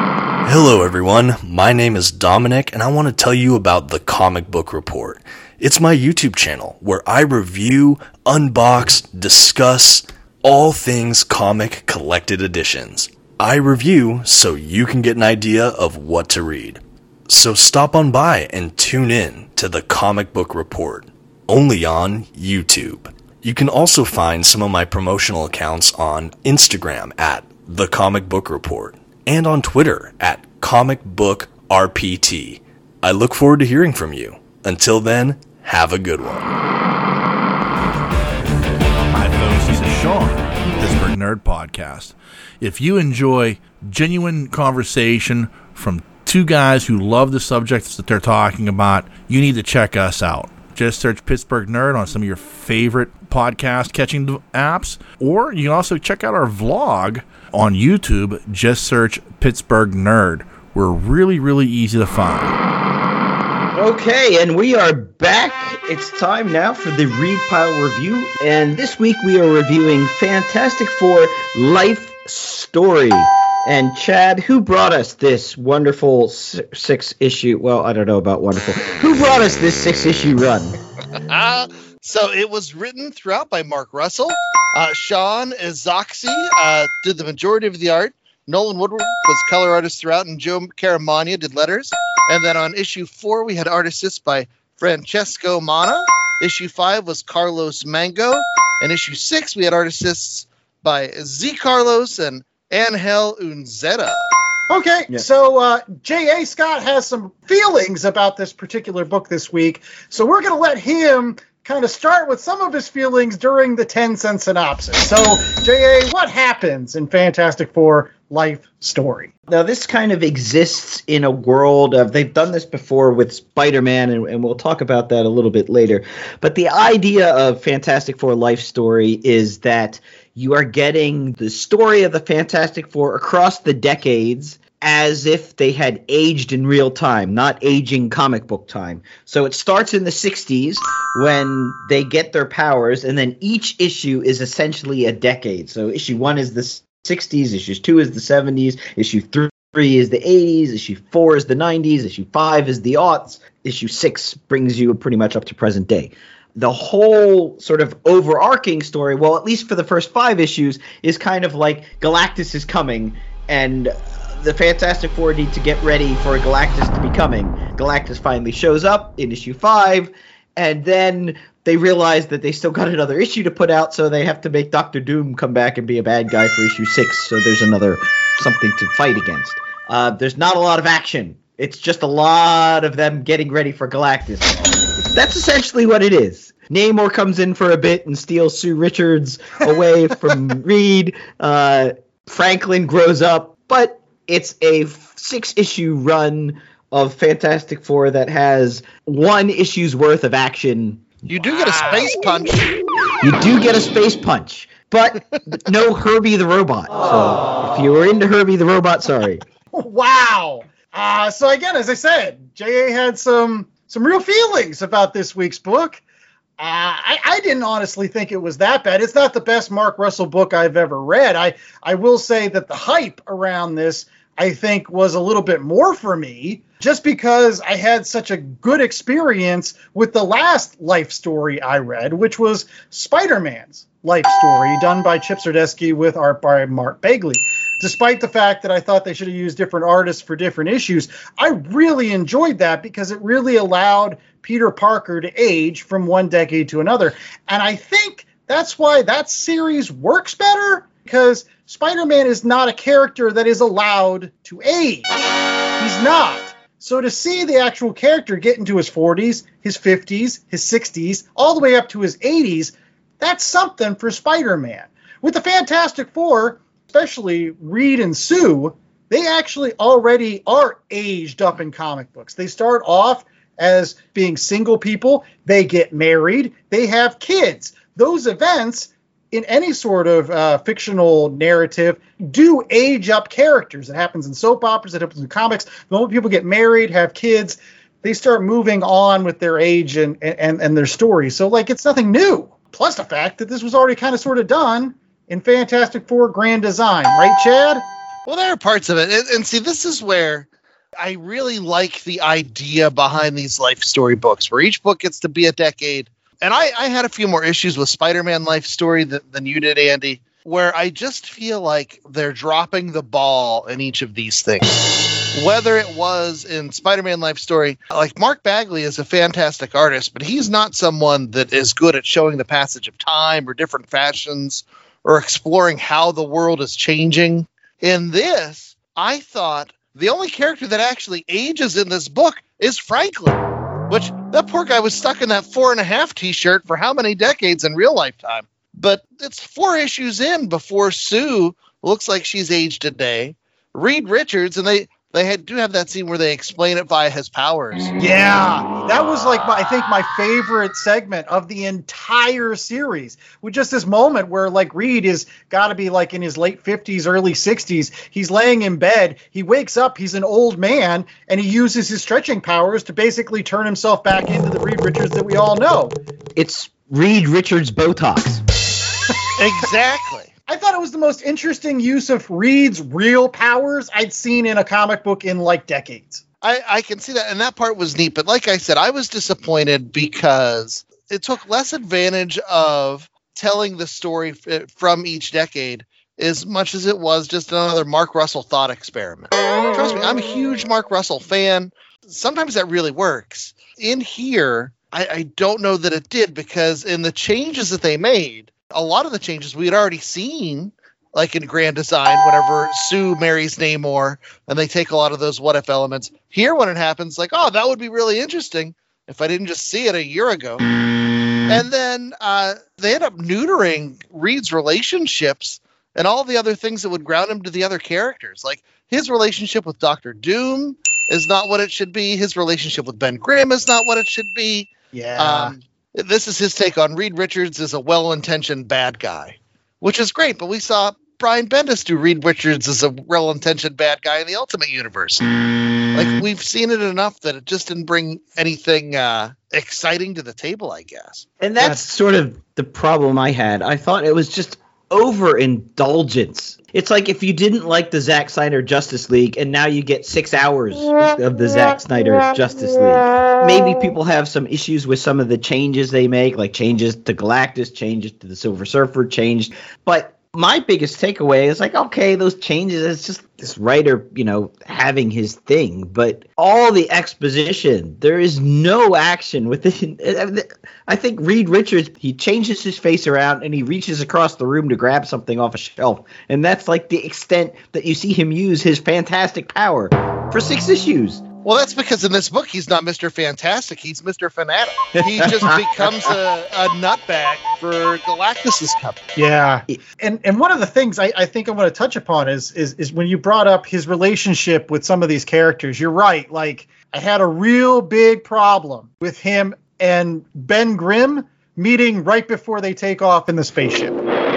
Hello, everyone. My name is Dominic, and I want to tell you about the Comic Book Report. It's my YouTube channel where I review, unbox, discuss all things comic collected editions. I review so you can get an idea of what to read. So stop on by and tune in to the Comic Book Report, only on YouTube. You can also find some of my promotional accounts on Instagram at The Comic Book Report and on Twitter at Comic Book RPT. I look forward to hearing from you. Until then, have a good one. Hi, folks. This is Sean, Pittsburgh Nerd Podcast. If you enjoy genuine conversation from two guys who love the subjects that they're talking about. You need to check us out. Just search Pittsburgh Nerd on some of your favorite podcast catching apps, or you can also check out our vlog on YouTube. Just search Pittsburgh Nerd. We're really, really easy to find. Okay, and we are back. It's time now for the Read Pile review. And this week we are reviewing Fantastic Four Life Story. And Chad, who brought us this wonderful six issue? Well, I don't know about wonderful. Who brought us this six issue run? Uh, so it was written throughout by Mark Russell. Uh, Sean Izaakse uh, did the majority of the art. Nolan Woodard was color artist throughout, and Joe Caramagna did letters. And then on issue four, we had art assists by Francesco Manna. Issue five was Carlos Magno. And issue six, we had art assists by Ze Carlos and Angel Unzueta. Okay, Yeah. so uh, J.A. Scott has some feelings about this particular book this week, so we're going to let him kind of start with some of his feelings during the 10 cent synopsis. So, J.A., what happens in Fantastic Four Life Story? Now, this kind of exists in a world of, they've done this before with Spider Man, and, and we'll talk about that a little bit later. But the idea of Fantastic Four Life Story is that you are getting the story of the Fantastic Four across the decades as if they had aged in real time, not aging comic book time. So it starts in the 60s when they get their powers, and then each issue is essentially a decade. So issue one is the 60s, issue two is the 70s, issue three is the 80s, issue four is the 90s, issue five is the aughts, issue six brings you pretty much up to present day. The whole sort of overarching story, well, at least for the first five issues, is kind of like Galactus is coming and the Fantastic Four need to get ready for Galactus to be coming. Galactus finally shows up in issue five, and then they realize that they still got another issue to put out, so they have to make Doctor Doom come back and be a bad guy for issue six. So there's another something to fight against. Uh, there's not a lot of action. It's just a lot of them getting ready for Galactus. That's essentially what it is. Namor comes in for a bit and steals Sue Richards away from Reed. Uh, Franklin grows up, but it's a six issue run of Fantastic Four that has one issue's worth of action. You do get a space punch. You do get a space punch, but no Herbie the robot. So if you were into Herbie the robot, sorry. Wow. Uh, so again, as I said, J.A. had some some real feelings about this week's book. Uh, I, I didn't honestly think it was that bad. It's not the best Mark Russell book I've ever read. I, I will say that the hype around this, I think, was a little bit more for me just because I had such a good experience with the last life story I read, which was Spider Man's life story done by Chip Zdarsky with art by Mark Bagley despite the fact that I thought they should have used different artists for different issues, I really enjoyed that because it really allowed Peter Parker to age from one decade to another. And I think that's why that series works better because Spider Man is not a character that is allowed to age. He's not. So to see the actual character get into his 40s, his 50s, his 60s, all the way up to his 80s, that's something for Spider Man. With the Fantastic Four, especially Reed and Sue, they actually already are aged up in comic books. They start off as being single people, they get married, they have kids. Those events in any sort of uh, fictional narrative do age up characters. It happens in soap operas, it happens in comics. The moment people get married, have kids, they start moving on with their age and, and, and their story. So, like, it's nothing new. Plus, the fact that this was already kind of sort of done in Fantastic Four Grand Design, right, Chad? Well, there are parts of it, and, and see, this is where I really like the idea behind these life story books, where each book gets to be a decade. And I, I had a few more issues with Spider-Man life story than, than you did, Andy, where I just feel like they're dropping the ball in each of these things. Whether it was in Spider-Man life story, like Mark Bagley is a fantastic artist, but he's not someone that is good at showing the passage of time or different fashions or exploring how the world is changing. In this, I thought the only character that actually ages in this book is Franklin, which that poor guy was stuck in that four and a half t shirt for how many decades in real lifetime. But it's four issues in before Sue looks like she's aged a day. Reed Richards, and they they had, do have that scene where they explain it via his powers. Yeah, that was like my, I think my favorite segment of the entire series. With just this moment where like Reed is got to be like in his late fifties, early sixties. He's laying in bed. He wakes up. He's an old man, and he uses his stretching powers to basically turn himself back into the Reed Richards that we all know. It's Reed Richards Botox. exactly. I thought it was the most interesting use of Reed's real powers I'd seen in a comic book in like decades. I, I can see that, and that part was neat. But like I said, I was disappointed because it took less advantage of telling the story f- eh, from each decade as much as it was just another Mark Russell thought experiment. Trust me, I'm a huge Mark Russell fan. Sometimes that really works. In here, I, I don't know that it did because in the changes that they made, a lot of the changes we had already seen, like in Grand Design, whenever Sue marries Namor, and they take a lot of those what if elements. Here, when it happens, like, oh, that would be really interesting if I didn't just see it a year ago. And then uh, they end up neutering Reed's relationships and all the other things that would ground him to the other characters. Like his relationship with Doctor Doom is not what it should be. His relationship with Ben Grimm is not what it should be. Yeah. Um, this is his take on Reed Richards as a well-intentioned bad guy, which is great. But we saw Brian Bendis do Reed Richards as a well-intentioned bad guy in the Ultimate Universe. Like we've seen it enough that it just didn't bring anything uh, exciting to the table, I guess. And that's sort of the problem I had. I thought it was just overindulgence. It's like if you didn't like the Zack Snyder Justice League and now you get six hours of the Zack Snyder Justice League. Maybe people have some issues with some of the changes they make, like changes to Galactus, changes to the Silver Surfer, changed. But my biggest takeaway is like, okay, those changes, it's just this writer, you know, having his thing, but all the exposition, there is no action within. I think Reed Richards, he changes his face around and he reaches across the room to grab something off a shelf. And that's like the extent that you see him use his fantastic power for six issues. Well, that's because in this book he's not Mr. Fantastic. He's Mr. Fanatic. He just becomes a, a nutbag for Galactus's company. Yeah, and and one of the things I, I think I want to touch upon is is is when you brought up his relationship with some of these characters. You're right. Like I had a real big problem with him and Ben Grimm meeting right before they take off in the spaceship.